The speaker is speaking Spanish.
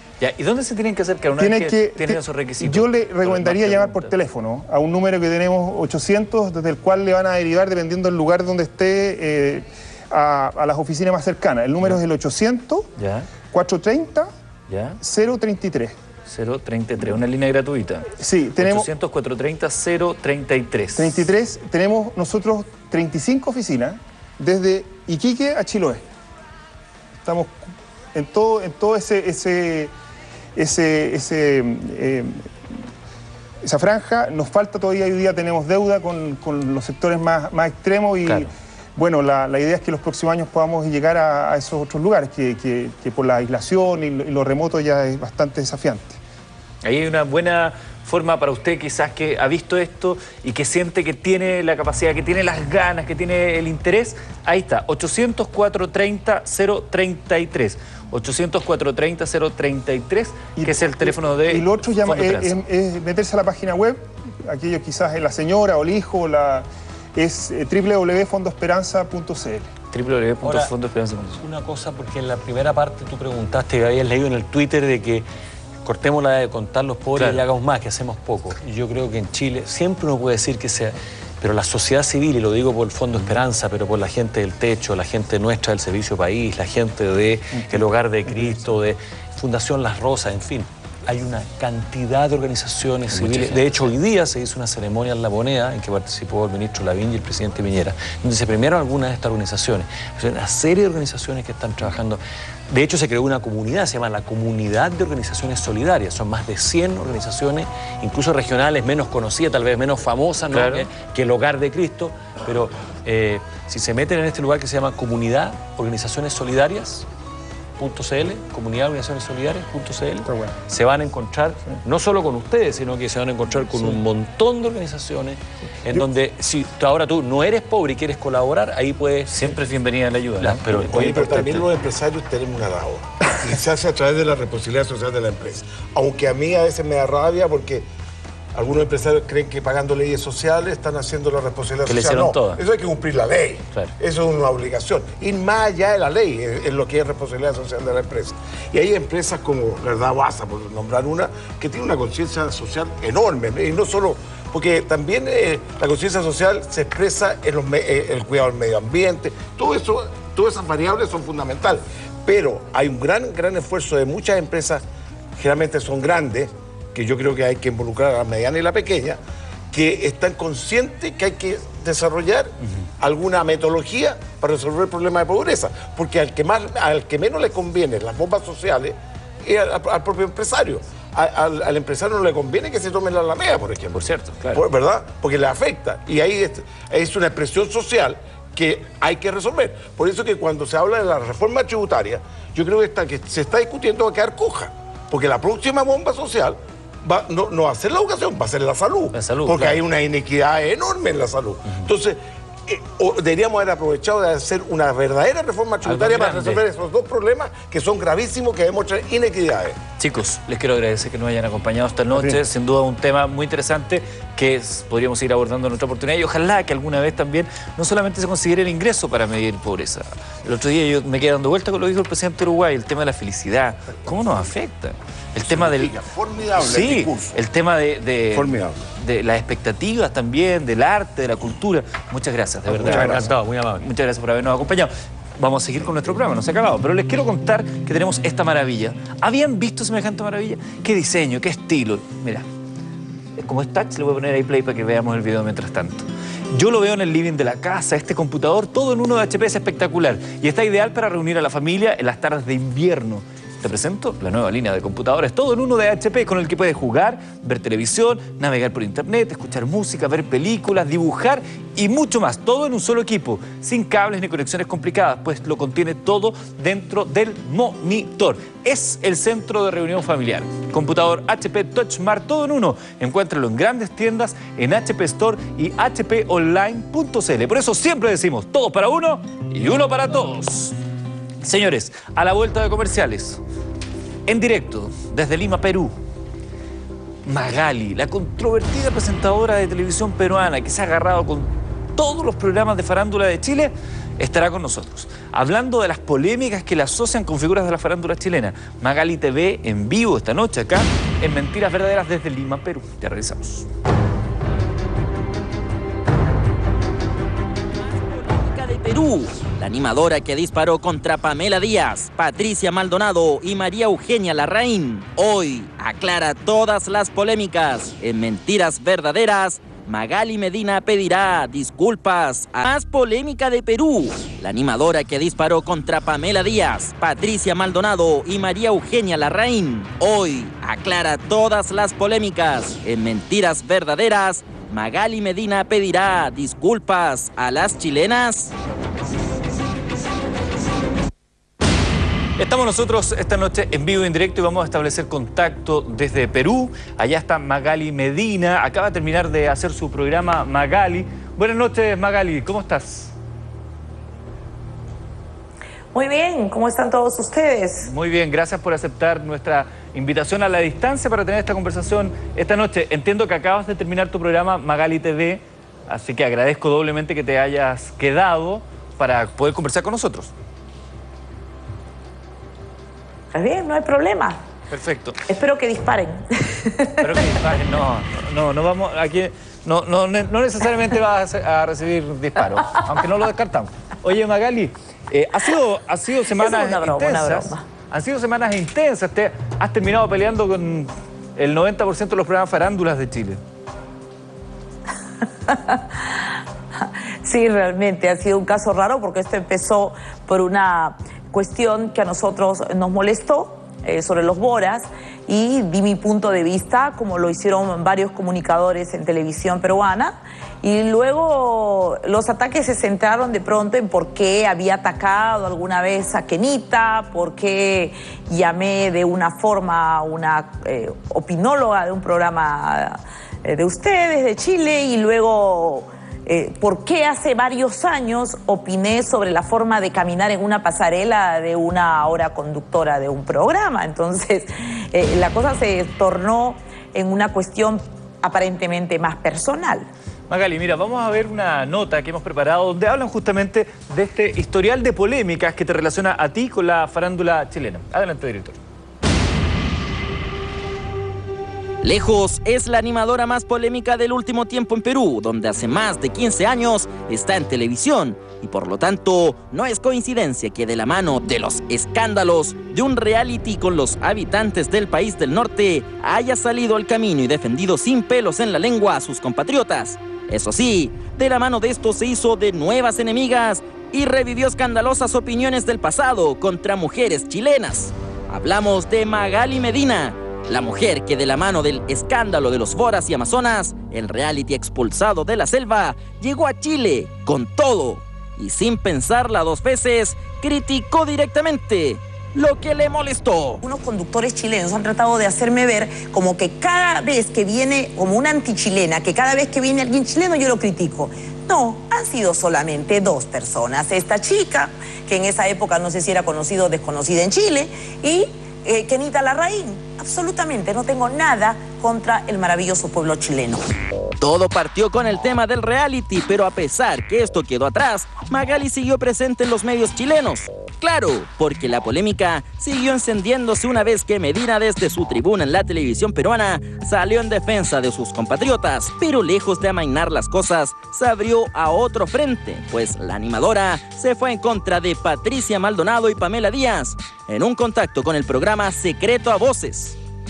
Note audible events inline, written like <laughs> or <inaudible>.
Ya, ¿Y dónde se tienen que acercar una Tiene vez que, que tienen ti- esos requisitos? Yo le recomendaría llamar por teléfono a un número que tenemos 800, desde el cual le van a derivar, dependiendo del lugar donde esté, eh, a, a las oficinas más cercanas. El número es el 800 Ya, 430 ya. 033. 033, una línea gratuita. Sí, tenemos 800 430 033. 33, tenemos nosotros 35 oficinas, desde Iquique a Chiloé. Estamos en todo, en todo ese, ese, ese, ese, eh, esa franja. Nos falta todavía, hoy día tenemos deuda con, con los sectores más, más extremos y Claro. bueno, la, la idea es que los próximos años podamos llegar a, a esos otros lugares, que, que- que por la aislación y lo, y lo remoto ya es bastante desafiante. Ahí hay una buena forma para usted quizás que ha visto esto y que siente que tiene la capacidad, que tiene las ganas, que tiene el interés. Ahí está, 800 430 033. 800 430 033, que es el teléfono de Y lo otro llama- es, es- es meterse a la página web, aquello quizás es la señora o el hijo, la, es eh, www.fondoesperanza.cl. www.fondoesperanza.com. Una cosa, porque en la primera parte tú preguntaste, habías leído en el Twitter de que cortemos la de contar los pobres Claro. y hagamos más, que hacemos poco. Y yo creo que en Chile siempre uno puede decir que sea, pero la sociedad civil, y lo digo por el Fondo Esperanza, pero por la gente del techo, la gente nuestra del Servicio País, la gente de El Hogar de Cristo, de Fundación Las Rosas, en fin. Hay una cantidad de organizaciones civiles. De hecho, hoy día se hizo una ceremonia en La Moneda en que participó el ministro Lavín y el presidente Piñera, donde se premiaron algunas de estas organizaciones. Hay una serie de organizaciones que están trabajando. De hecho, se creó una comunidad, se llama la Comunidad de Organizaciones Solidarias. Son más de 100 organizaciones, incluso regionales, menos conocidas, tal vez menos famosas ¿no? Claro. que, que el Hogar de Cristo. Pero eh, si se meten en este lugar que se llama Comunidad Organizaciones Solidarias, .cl, comunidad organizaciones solidarias.cl, bueno. se van a encontrar no solo con ustedes, sino que se van a encontrar con un montón de organizaciones en donde si ahora tú no eres pobre y quieres colaborar, ahí puedes... Siempre es bienvenida la ayuda. La- ¿no? pero- Oye, pero también los empresarios tenemos una deuda. Y se hace a través de la responsabilidad social de la empresa. Aunque a mí a veces me da rabia porque algunos empresarios creen que pagando leyes sociales están haciendo la responsabilidad Que le social. hicieron no, todas. eso hay que cumplir la ley. Claro. Eso es una obligación. Ir más allá de la ley es, lo que es responsabilidad social de la empresa. Y hay empresas como Verdad Guasa, por nombrar una, que tiene una conciencia social enorme. Y no solo. Porque también eh, la conciencia social se expresa en los eh, el cuidado del medio ambiente. Todo eso, todas esas variables son fundamentales. Pero hay un gran, gran esfuerzo de muchas empresas, generalmente son grandes, que yo creo que hay que involucrar a la mediana y la pequeña, que están conscientes que hay que desarrollar alguna metodología para resolver el problema de pobreza. Porque al que, más, al que menos le conviene las bombas sociales es al, al propio empresario. Al, al empresario no le conviene que se tome la alameda, por ejemplo. Por cierto, claro. Por- ¿Verdad? Porque le afecta. Y ahí es, es una expresión social que hay que resolver. Por eso que cuando se habla de la reforma tributaria, yo creo que, esta, que se está discutiendo va a quedar coja. Porque la próxima bomba social va, no, no va a ser la educación, va a ser la salud. La salud, Porque claro. hay una inequidad enorme en la salud. Entonces, eh, o- deberíamos haber aprovechado de hacer una verdadera reforma tributaria para resolver esos dos problemas que son gravísimos, que demuestran inequidades. Chicos, les quiero agradecer que nos hayan acompañado esta noche. Sin duda un tema muy interesante que es- podríamos ir abordando en otra oportunidad y ojalá que alguna vez también no solamente se considere el ingreso para medir pobreza. El otro día yo me quedé dando vuelta con lo que dijo el presidente de Uruguay, el tema de la felicidad, cómo nos afecta. El tema del... Formidable el Sí, discurso. el tema de, de, Formidable. de las expectativas también, del arte, de la cultura. Muchas gracias, de verdad. Encantado, muy amable. Muchas gracias por habernos acompañado. Vamos a seguir con nuestro programa, no se ha acabado, pero les quiero contar que tenemos esta maravilla. ¿Habían visto semejante maravilla? ¿Qué diseño, qué estilo? Mira, como es touch, le voy a poner ahí play para que veamos el video mientras tanto. Yo lo veo en el living de la casa, este computador, todo en uno de HP es espectacular y está ideal para reunir a la familia en las tardes de invierno. Te presento la nueva línea de computadores, todo en uno de HP con el que puedes jugar, ver televisión, navegar por internet, escuchar música, ver películas, dibujar y mucho más. Todo en un solo equipo, sin cables ni conexiones complicadas, pues lo contiene todo dentro del monitor. Es el centro de reunión familiar. Computador HP TouchSmart, todo en uno. Encuéntralo en grandes tiendas, en HP Store y hponline.cl. Por eso siempre decimos, todos para uno y uno para todos. Señores, a la vuelta de comerciales, en directo desde Lima, Perú, Magali, la controvertida presentadora de televisión peruana que se ha agarrado con todos los programas de farándula de Chile, estará con nosotros. Hablando de las polémicas que la asocian con figuras de la farándula chilena. Magali TV en vivo esta noche acá en Mentiras Verdaderas desde Lima, Perú. Ya regresamos. Perú. La animadora que disparó contra Pamela Díaz, Patricia Maldonado y María Eugenia Larraín. Hoy aclara todas las polémicas. En Mentiras Verdaderas, Magali Medina pedirá disculpas a más polémica de Perú. La animadora que disparó contra Pamela Díaz, Patricia Maldonado y María Eugenia Larraín. Hoy aclara todas las polémicas. En Mentiras Verdaderas, Magali Medina pedirá disculpas a las chilenas. Estamos nosotros esta noche en vivo y en directo y vamos a establecer contacto desde Perú. Allá está Magali Medina. Acaba de terminar de hacer su programa Magali. Buenas noches, Magali. ¿Cómo estás? Muy bien, ¿cómo están todos ustedes? Muy bien, gracias por aceptar nuestra invitación a la distancia para tener esta conversación esta noche. Entiendo que acabas de terminar tu programa Magali TV, así que agradezco doblemente que te hayas quedado para poder conversar con nosotros. Está bien, no hay problema. Perfecto. Espero que disparen. Pero que disparen, no, no, no vamos, aquí, no, no, no necesariamente vas a, recibir disparos, aunque no lo descartamos. Oye, Magali, eh, ha sido, ha sido semanas una broma, una broma. Han sido semanas intensas. Te, has terminado peleando con el 90% de los programas farándulas de Chile. <laughs> Sí, realmente ha sido un caso raro porque esto empezó por una cuestión que a nosotros nos molestó eh, sobre los Boras y di mi punto de vista, como lo hicieron varios comunicadores en televisión peruana. Y luego los ataques se centraron de pronto en por qué había atacado alguna vez a Kenita, por qué llamé de una forma a una eh, opinóloga de un programa eh, de ustedes, de Chile, y luego eh, por qué hace varios años opiné sobre la forma de caminar en una pasarela de una hora conductora de un programa. Entonces, eh, la cosa se tornó en una cuestión aparentemente más personal. Magali, mira, vamos a ver una nota que hemos preparado donde hablan justamente de este historial de polémicas que te relaciona a ti con la farándula chilena. Adelante, director. Lejos es la animadora más polémica del último tiempo en Perú, donde hace más de 15 años está en televisión y por lo tanto no es coincidencia que de la mano de los escándalos de un reality con los habitantes del país del norte haya salido al camino y defendido sin pelos en la lengua a sus compatriotas. Eso sí, de la mano de esto se hizo de nuevas enemigas y revivió escandalosas opiniones del pasado contra mujeres chilenas. Hablamos de Magali Medina, la mujer que de la mano del escándalo de los Boras y Amazonas, el reality expulsado de la selva, llegó a Chile con todo y sin pensarla dos veces, criticó directamente lo que le molestó. Unos conductores chilenos han tratado de hacerme ver como que cada vez que viene, como una antichilena, que cada vez que viene alguien chileno yo lo critico. No, han sido solamente dos personas. Esta chica, que en esa época no sé si era conocida o desconocida en Chile, y eh, Kenita Larraín. Absolutamente, no tengo nada contra el maravilloso pueblo chileno. Todo partió con el tema del reality, pero a pesar que esto quedó atrás, Magali siguió presente en los medios chilenos. Claro, porque la polémica siguió encendiéndose una vez que Medina desde su tribuna en la televisión peruana salió en defensa de sus compatriotas, pero lejos de amainar las cosas, se abrió a otro frente, pues la animadora se fue en contra de Patricia Maldonado y Pamela Díaz en un contacto con el programa Secreto a Voces.